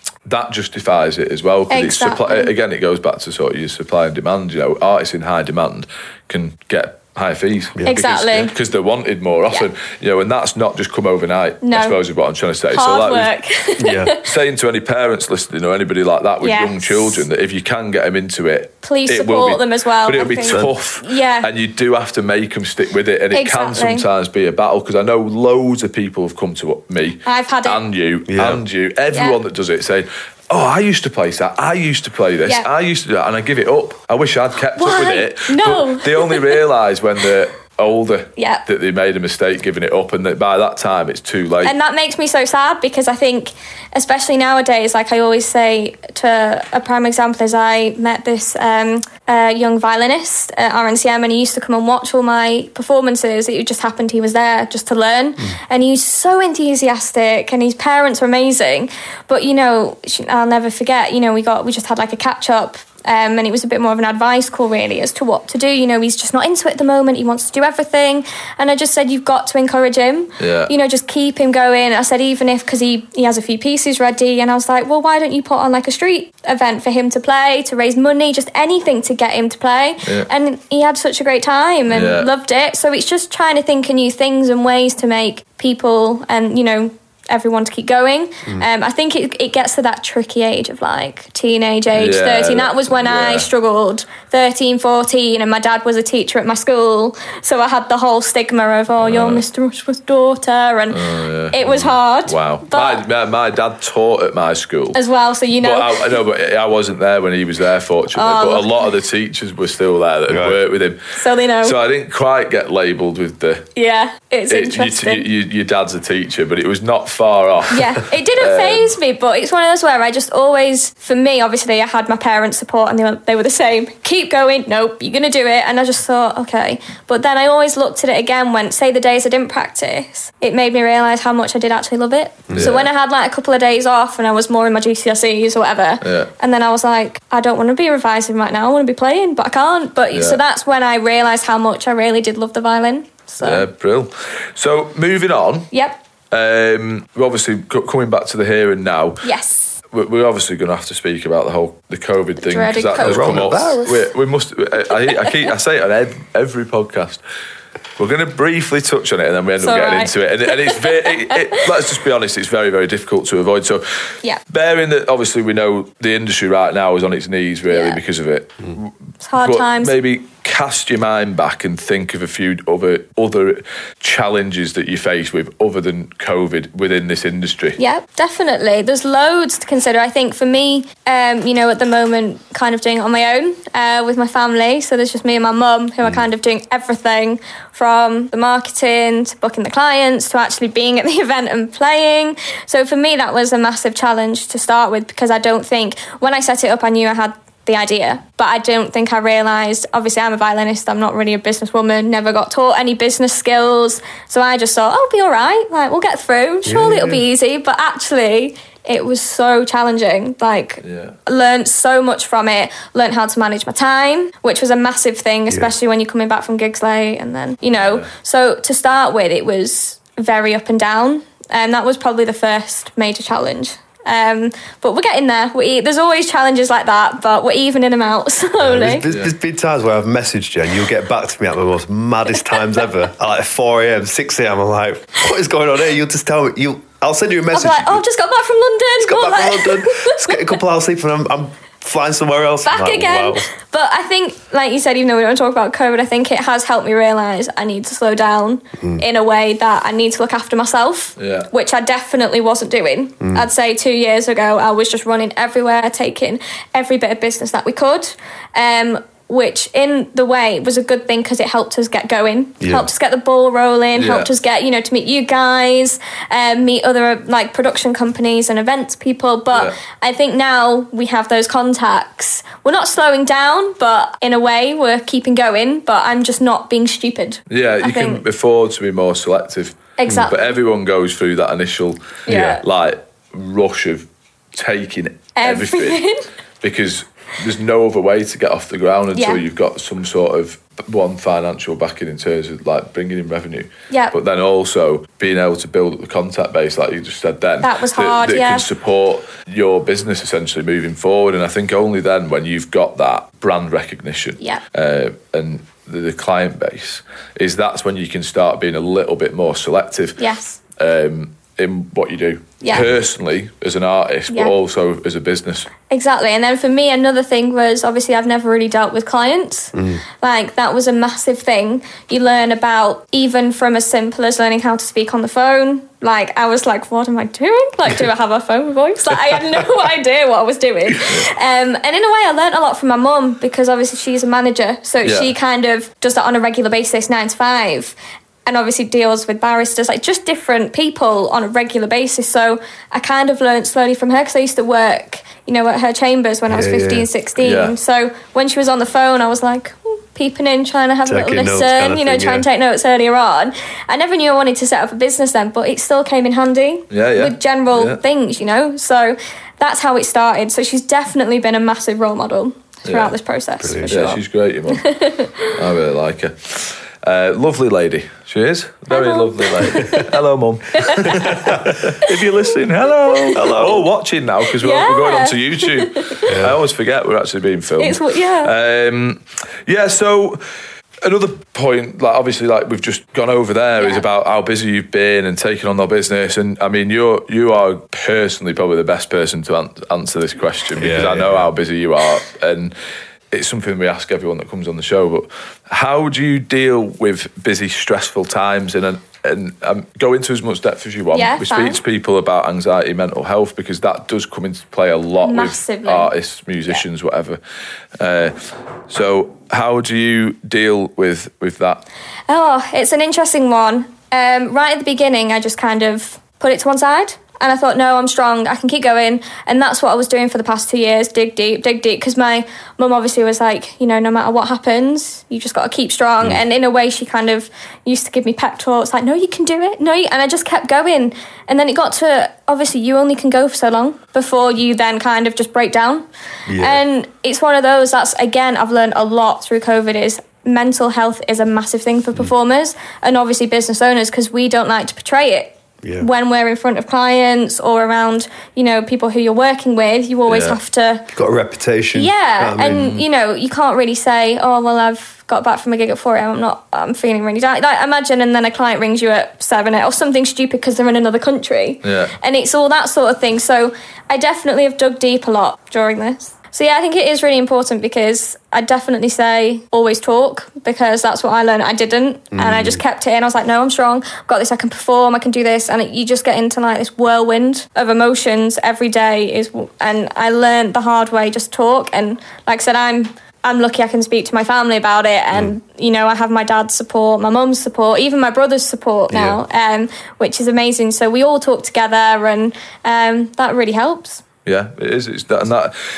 that justifies it as well. 'cause It's supply, Exactly. again, it goes back to sort of your supply and demand. You know, artists in high demand can get high fees. Exactly. Because, 'cause they're wanted more often. You know, and that's not just come overnight, No. I suppose is what I'm trying to say. like Hard work. Yeah. saying to any parents listening or anybody like that with young Yes. children that if you can get them into it, Please it will support them as well, But it'll I be think. tough, Yeah. and you do have to make them stick with it, and it can Exactly. sometimes be a battle because I know loads of people have come to me, I've had it. and you, Yeah. and you, everyone Yeah. that does it saying. Oh, I used to play that. I used to play this. Yeah. I used to do that, and I give it up. I wish I'd kept up with Why? it. No. but they only realise when they're older Yeah. that they made a mistake giving it up, and that by that time it's too late. and that makes me so sad because I think, especially nowadays, like I always say to a prime example is I met this um, uh, young violinist at RNCM and he used to come and watch all my performances. It just happened he was there just to learn, and he's so enthusiastic and his parents were amazing. But you know, sh- I'll never forget. You know, we got we just had like a catch up um, and it was a bit more of an advice call, really, as to what to do. You know, he's just not into it at the moment. He wants to do everything. And I just said, you've got to encourage him. Yeah. You know, just keep him going. I said, even if, because he, he has a few pieces ready. And I was like, well, why don't you put on like a street event for him to play, to raise money, just anything to get him to play. Yeah. And he had such a great time and Yeah. loved it. So it's just trying to think of new things and ways to make people and, you know, everyone to keep going. Mm. Um, I think it, it gets to that tricky age of like teenage age, Yeah, 13. That was when I yeah. struggled, 13, 14, and my dad was a teacher at my school. So I had the whole stigma of, oh, you're Mr. Rushworth's daughter. And it was hard. Oh, Wow. But my, my, my dad taught at my school. as well, so you know. But I, I know, but I wasn't there when he was there, fortunately. Oh, but a lucky. lot of the teachers were still there that had Right. worked with him. So they know. So I didn't quite get labelled with the. yeah, it's It, you, interesting. you, your dad's a teacher, but it was not far off. yeah, it didn't Um, phase me, but it's one of those where I just always, for me, obviously, I had my parents' support and they were, they were the same. Keep going, nope, you're going to do it. And I just thought, okay. But then I always looked at it again when, say, the days I didn't practice, it made me realise how much I did actually love it. So when I had like a couple of days off and I was more in my GCSEs or whatever, Yeah. and then I was like, I don't want to be revising right now, I want to be playing, but I can't. But Yeah. so that's when I realised how much I really did love the violin. So, Yeah, brill. So moving on, yep, um, we're obviously co- coming back to the here and now. yes. We're- We're obviously going to have to speak about the whole the COVID thing dreaded that does COVID. come up. Coronavirus. We, we must. I, I, I keep. I say it on ev- every podcast. We're going to briefly touch on it, and then we end It's up all getting right. into it. And, and it's very, it, it, let's just be honest, it's very very difficult to avoid. So, Yeah. bearing that obviously we know the industry right now is on its knees really Yeah. because of it. It's hard But times. Maybe cast your mind back and think of a few other other challenges that you face with other than COVID within this industry. Yeah, definitely. There's loads to consider. I think for me, um, you know, at the moment, kind of doing it on my own uh, with my family. So there's just me and my mum who are kind of doing everything from the marketing to booking the clients to actually being at the event and playing. So for me, that was a massive challenge to start with because I don't think when I set it up, I knew I had the idea. But I don't think I realised. Obviously, I'm a violinist. I'm not really a businesswoman. Never got taught any business skills. So I just thought, "Oh, I'll be all right. Like we'll get through. Surely it'll be easy. But actually, it was so challenging. Like Yeah. learned so much from it. Learned how to manage my time, which was a massive thing, especially when you're coming back from gigs late. And then you know, so to start with, it was very up and down. And that was probably the first major challenge. Um, but we're getting there. We, there's always challenges like that, but we're evening them out slowly. There's, there's, there's been times where I've messaged you and you'll get back to me at my most maddest times ever. At like 4 a.m., 6 a.m., I'm like, what is going on here? You'll just tell me. You, I'll send you a I'll be message. like, oh, I've just got back from London. just got What back the- from London. Just get a couple hours sleep and I'm, I'm flying somewhere else. I'm back like, again. wow. But I think, like you said, even though we don't talk about COVID, I think it has helped me realise I need to slow down Hmm. in a way that I need to look after myself, Yeah. which I definitely wasn't doing. Hmm. I'd say two years ago, I was just running everywhere, taking every bit of business that we could. Um, which in the way was a good thing because it helped us get going, Yeah. helped us get the ball rolling, Yeah. helped us get you know to meet you guys, um, meet other like production companies and events people. But Yeah. I think now we have those contacts. We're not slowing down, but in a way, we're keeping going. But I'm just not being stupid. Yeah, I you think can afford to be more selective. Exactly. But everyone goes through that initial Yeah. like rush of taking everything, everything. because there's no other way to get off the ground until Yeah. you've got some sort of one financial backing in terms of like bringing in revenue. Yeah. But then also being able to build up the contact base like you just said then. That was hard, That yeah. can support your business essentially moving forward. And I think only then when you've got that brand recognition Yeah. uh, and the, the client base is that's when you can start being a little bit more selective Yes. um, in what you do Yeah. personally as an artist, Yeah. but also as a business. Exactly. And then for me, another thing was obviously I've never really dealt with clients. Mm. Like that was a massive thing. You learn about even from as simple as learning how to speak on the phone. Like I was like, what am I doing? Like, do I have a phone voice? Like I had no idea what I was doing. Um, and in a way, I learned a lot from my mum because obviously she's a manager, so Yeah. she kind of does that on a regular basis, nine to five. And obviously deals with barristers, like just different people on a regular basis. So I kind of learned slowly from her because I used to work, you know, at her chambers when I was Yeah, yeah. 15, 16. Yeah. So when she was on the phone, I was like "Ooh," peeping in, trying to have a Taking little notes listen, kind of you know, thing, trying to yeah. take notes earlier on. I never knew I wanted to set up a business then, but it still came in handy Yeah, yeah. with general Yeah. things, you know. So that's how it started. So she's definitely been a massive role model throughout Yeah. this process. For Brilliant. sure. Yeah, she's great, your mum. I really like her. Uh, lovely lady, she is. Very Hello. lovely lady. hello, mum. if you're listening, hello, hello. Oh, watching now because we're, we're going Yeah. onto YouTube. I always forget we're actually being filmed. It's what- yeah. Um, yeah. So. Another point, like obviously, like we've just gone over there, is Yeah. about how busy you've been and taking on that business. And I mean, you're you are personally probably the best person to an- answer this question because Yeah, I know yeah. how busy you are, and it's something we ask everyone that comes on the show. But how do you deal with busy, stressful times? And an, and um, go into as much depth as you want. Yeah, we fine. speak to people about anxiety, mental health, because that does come into play a lot Massively. with artists, musicians, whatever. Uh, so, how do you deal with with that? Oh, it's an interesting one. Um, right at the beginning, I just kind of put it to one side. And I thought, no, I'm strong. I can keep going. And that's what I was doing for the past two years dig deep, dig deep. Because my mum obviously was like, you know, no matter what happens, you just got to keep strong. And in a way, she kind of used to give me pep talks like, no, you can do it. No, you... and I just kept going. And then it got to obviously, you only can go for so long before you then kind of just break down. And it's one of those that's, again, I've learned a lot through COVID is mental health is a massive thing for performers and obviously business owners because we don't like to portray it Yeah. when we're in front of clients or around you know people who you're working with you always Yeah. have to Got a reputation. yeah I mean, and you know you can't really say oh well i've got back from a gig at 4 a.m i'm not i'm feeling really down like imagine and then a client rings you at 7 or something stupid because they're in another country Yeah. and it's all that sort of thing so i definitely have dug deep a lot during this so yeah i think it is really important because i definitely say always talk because that's what i learned i didn't and i just kept it in i was like no i'm strong i've got this i can perform i can do this and it, you just get into like this whirlwind of emotions every day is and i learned the hard way just talk and like i said i'm I'm lucky I can speak to my family about it, and you know I have my dad's support, my mum's support, even my brother's support now, um, which is amazing. So we all talk together, and um, that really helps. Yeah, it is. It's that and that.